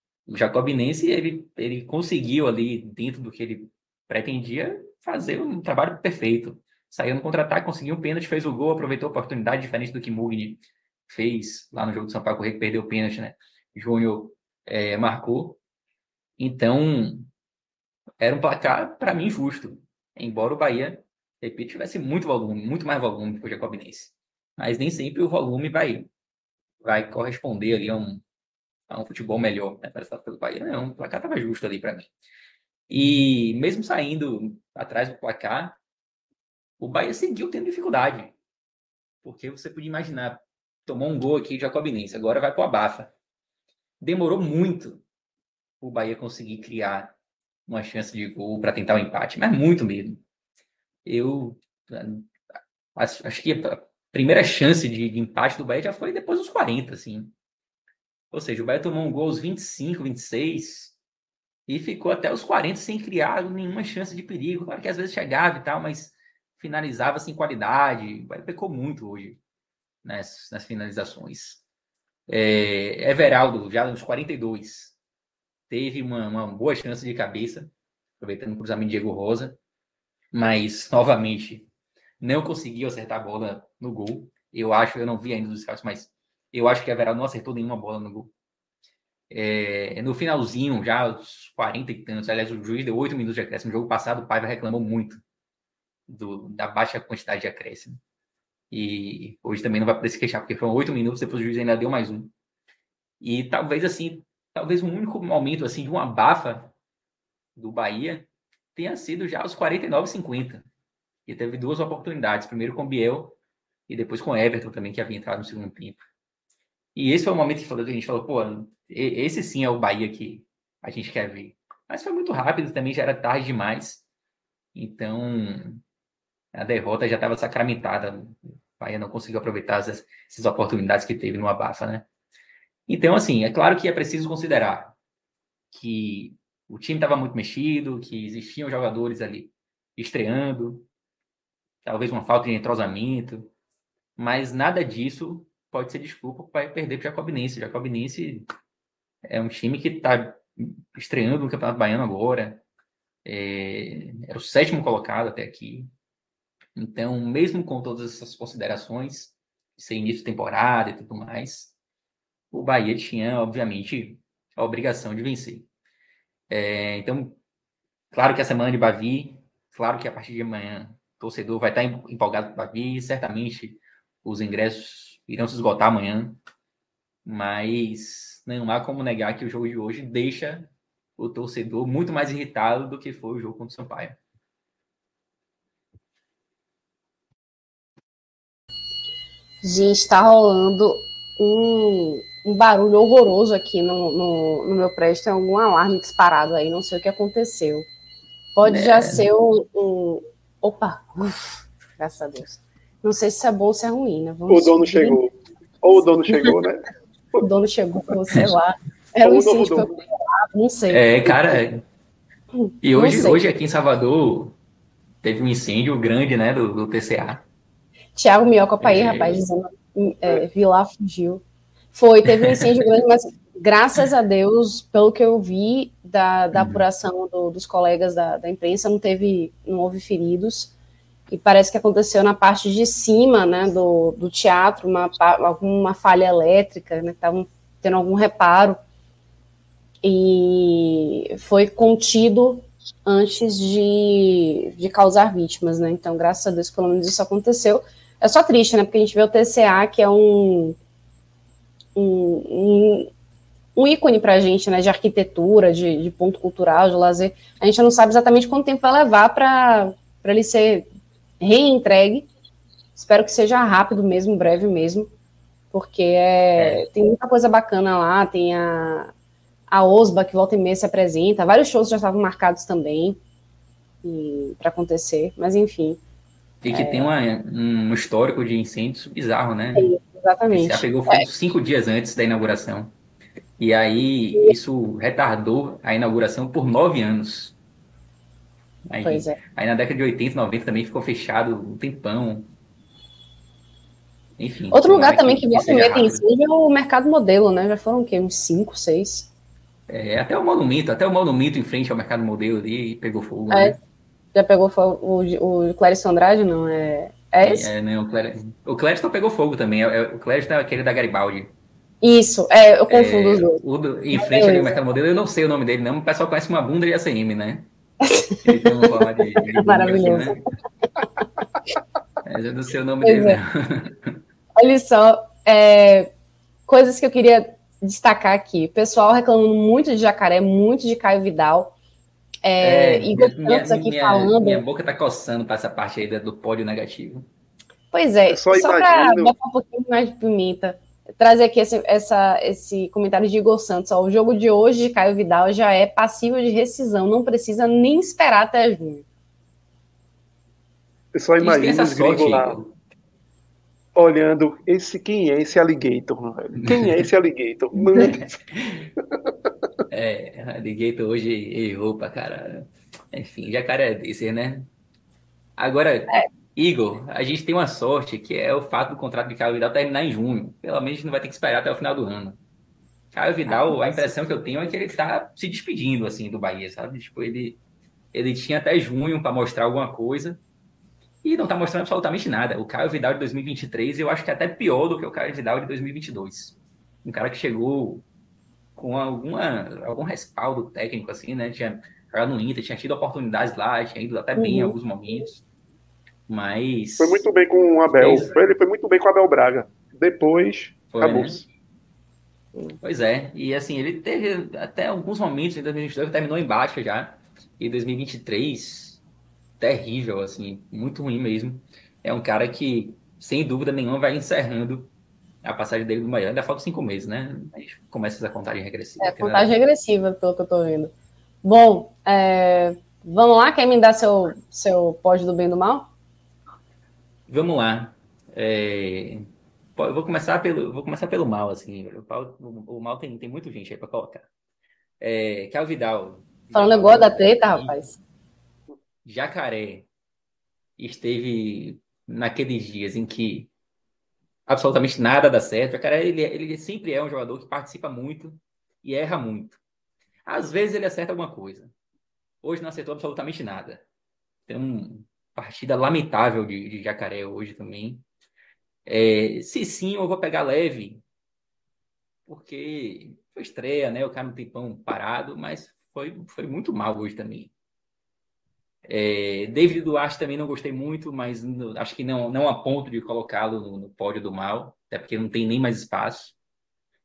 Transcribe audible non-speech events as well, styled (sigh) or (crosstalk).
o Jacobinense, ele, ele conseguiu ali, dentro do que ele pretendia, fazer um trabalho perfeito saiu no contra-ataque, conseguiu um pênalti, fez o gol, aproveitou a oportunidade, diferente do que Mugni fez lá no jogo do São Paulo Correia, que perdeu o pênalti, né? Júnior é, marcou. Então, era um placar, para mim, justo. Embora o Bahia, repito, tivesse muito volume, muito mais volume que o Jacobinense. Mas nem sempre o volume vai, vai corresponder ali a um, a um futebol melhor, né? Para pelo Bahia. Não, o placar estava justo ali para mim. E mesmo saindo atrás do placar, o Bahia seguiu tendo dificuldade. Porque você podia imaginar, tomou um gol aqui Jacobinense, agora vai para o Abafa. Demorou muito o Bahia conseguir criar uma chance de gol para tentar o um empate, mas muito mesmo. Eu acho, que a primeira chance de, empate do Bahia já foi depois dos 40, assim. Ou seja, o Bahia tomou um gol aos 25, 26 e ficou até os 40 sem criar nenhuma chance de perigo. Claro que às vezes chegava e tal, mas finalizava sem qualidade, pecou muito hoje nas, nas finalizações. É, Everaldo, já nos 42, teve uma, uma boa chance de cabeça, aproveitando o cruzamento de Diego Rosa, mas, novamente, não conseguiu acertar a bola no gol. Eu acho, eu não vi ainda os scouts, mas eu acho que Everaldo não acertou nenhuma bola no gol. É, no finalzinho, já os 40 e tantos, aliás, o juiz deu 8 minutos de acréscimo. No jogo passado, o Paiva reclamou muito do, da baixa quantidade de acréscimo. E hoje também não vai poder se queixar, porque foram oito minutos, depois o juiz ainda deu mais um. E talvez assim, talvez um único momento assim de uma bafa do Bahia tenha sido já aos 49 50. E teve duas oportunidades, primeiro com Biel e depois com Everton também, que havia entrado no segundo tempo. E esse foi o momento que a gente falou, pô, esse sim é o Bahia que a gente quer ver. Mas foi muito rápido, também já era tarde demais. Então, a derrota já estava sacramentada. O Bahia não conseguiu aproveitar essas, essas oportunidades que teve no Abafa, né? Então, assim, é claro que é preciso considerar que o time estava muito mexido, que existiam jogadores ali estreando, talvez uma falta de entrosamento, mas nada disso pode ser desculpa para perder para o Jacobinense. O Jacobinense é um time que está estreando no Campeonato Baiano agora, é, era o sétimo colocado até aqui, então, mesmo com todas essas considerações, ser início de temporada e tudo mais, o Bahia tinha, obviamente, a obrigação de vencer. É, então, claro que a semana de Bavi, claro que a partir de amanhã torcedor vai estar empolgado para vir, certamente os ingressos irão se esgotar amanhã, mas não há como negar que o jogo de hoje deixa o torcedor muito mais irritado do que foi o jogo contra o Sampaio. Gente, está rolando um, um, barulho horroroso aqui no, no, no, meu prédio. Tem algum alarme disparado aí, não sei o que aconteceu. Pode é. já ser um. um... Opa! Uf, graças a Deus. Não sei se é bom ou se é ruim, né? Vamos o dono subir. chegou. Ou o dono chegou, né? (laughs) o dono chegou, sei (laughs) lá. Era um incêndio que eu não sei. É, cara. E hoje, hoje aqui em Salvador teve um incêndio grande, né, do, do TCA. Tiago Mioca aí, é... rapaz, dizendo é, Vilar fugiu. Foi, teve um incêndio grande, mas graças a Deus, pelo que eu vi da, da uhum. apuração do, dos colegas da, da, imprensa, não teve, não houve feridos. E parece que aconteceu na parte de cima, né, do, do teatro, uma, alguma falha elétrica, né, estavam tendo algum reparo. E foi contido antes de, de causar vítimas, né? Então, graças a Deus, pelo menos isso aconteceu. É só triste, né? Porque a gente vê o TCA, que é um, um, um, ícone para a gente, né? De arquitetura, de, de, ponto cultural, de lazer. A gente não sabe exatamente quanto tempo vai levar para ele ser reentregue. Espero que seja rápido mesmo, breve mesmo, porque é, é. tem muita coisa bacana lá. Tem a, a OSBA, que volta e meia se apresenta. Vários shows já estavam marcados também para acontecer, mas enfim. E que é... tem uma, um histórico de incêndios bizarro, né? É, exatamente. Já pegou fogo cinco dias antes da inauguração. E aí isso retardou a inauguração por nove anos. Aí, pois é. Aí na década de 80, 90 também ficou fechado um tempão. Enfim. Outro lugar também que volta e tem incêndio é o mercado modelo, né? Já foram o quê? Uns cinco, seis? É, até o monumento, até o monumento em frente ao mercado modelo ali pegou fogo. É, né? Já pegou fogo, o, o Clériston Andrade, não? É, é esse? É, não, o, Clériston, o pegou fogo também. É, é, o Clériston é aquele da Garibaldi. Isso, é, eu confundo é, os dois. O em frente ali ao mercado modelo, eu não sei o nome dele, não. O pessoal conhece uma bunda de ACM, né? De (laughs) Maravilhoso. Assim, né? Eu não sei o nome pois dele, é. Olha só, é, coisas que eu queria destacar aqui. O pessoal reclamando muito de jacaré, muito de Caio Vidal. É, é, Igor minha, aqui minha, falando. Minha boca tá coçando para essa parte aí do pódio negativo. Pois é, só, só para botar um pouquinho mais de pimenta, trazer aqui esse, essa, esse comentário de Igor Santos. Ó, o jogo de hoje de Caio Vidal já é passível de rescisão, não precisa nem esperar até junho. Eu só imagino os gringos lá olhando esse quem é esse alligator? Quem é esse alligator? (laughs) É, Alligator hoje errou pra cara. Enfim, jacaré é desse, né? Agora, é. Igor, a gente tem uma sorte que é o fato do contrato de Caio Vidal terminar em junho. Pelo menos a gente não vai ter que esperar até o final do ano. Caio Vidal, ah, a impressão que eu tenho é que ele está se despedindo assim do Bahia, sabe? Tipo, ele, ele tinha até junho para mostrar alguma coisa e não está mostrando absolutamente nada. O Caio Vidal de 2023 eu acho que é até pior do que o Caio Vidal de 2022. Um cara que chegou com alguma, algum respaldo técnico, assim, né? Tinha jogado no Inter, tinha tido oportunidades lá, tinha ido até bem uhum. em alguns momentos. Mas. Foi muito bem com o Abel. Fez... Ele foi muito bem com o Abel Braga. Depois, acabou-se. Né? Pois é, e assim, ele teve até alguns momentos em 2022 terminou em baixa já. E 2023, terrível, assim, muito ruim mesmo. É um cara que, sem dúvida nenhuma, vai encerrando a passagem dele do Bahia. Ainda falta cinco meses, né? Aí começa essa contagem regressiva. É, contagem regressiva, pelo que eu tô vendo. Bom, é, vamos lá? Quer me dar seu, seu pódio do bem e do mal? Vamos lá. É, vou, começar pelo, vou começar pelo mal, assim. O, o mal tem, tem muito gente aí para colocar. É, que é o Vidal. Falando agora da treta, rapaz. Jacaré esteve naqueles dias em que absolutamente nada dá certo. O cara, ele, ele sempre é um jogador que participa muito e erra muito. Às vezes ele acerta alguma coisa. Hoje não acertou absolutamente nada. Tem uma partida lamentável de, de Jacaré hoje também. É, se sim, eu vou pegar leve, porque foi estreia, né? O cara não tem pão parado, mas foi, foi muito mal hoje também. É, David Duarte também não gostei muito, mas acho que não, não a ponto de colocá-lo no, no, pódio do mal, até porque não tem nem mais espaço.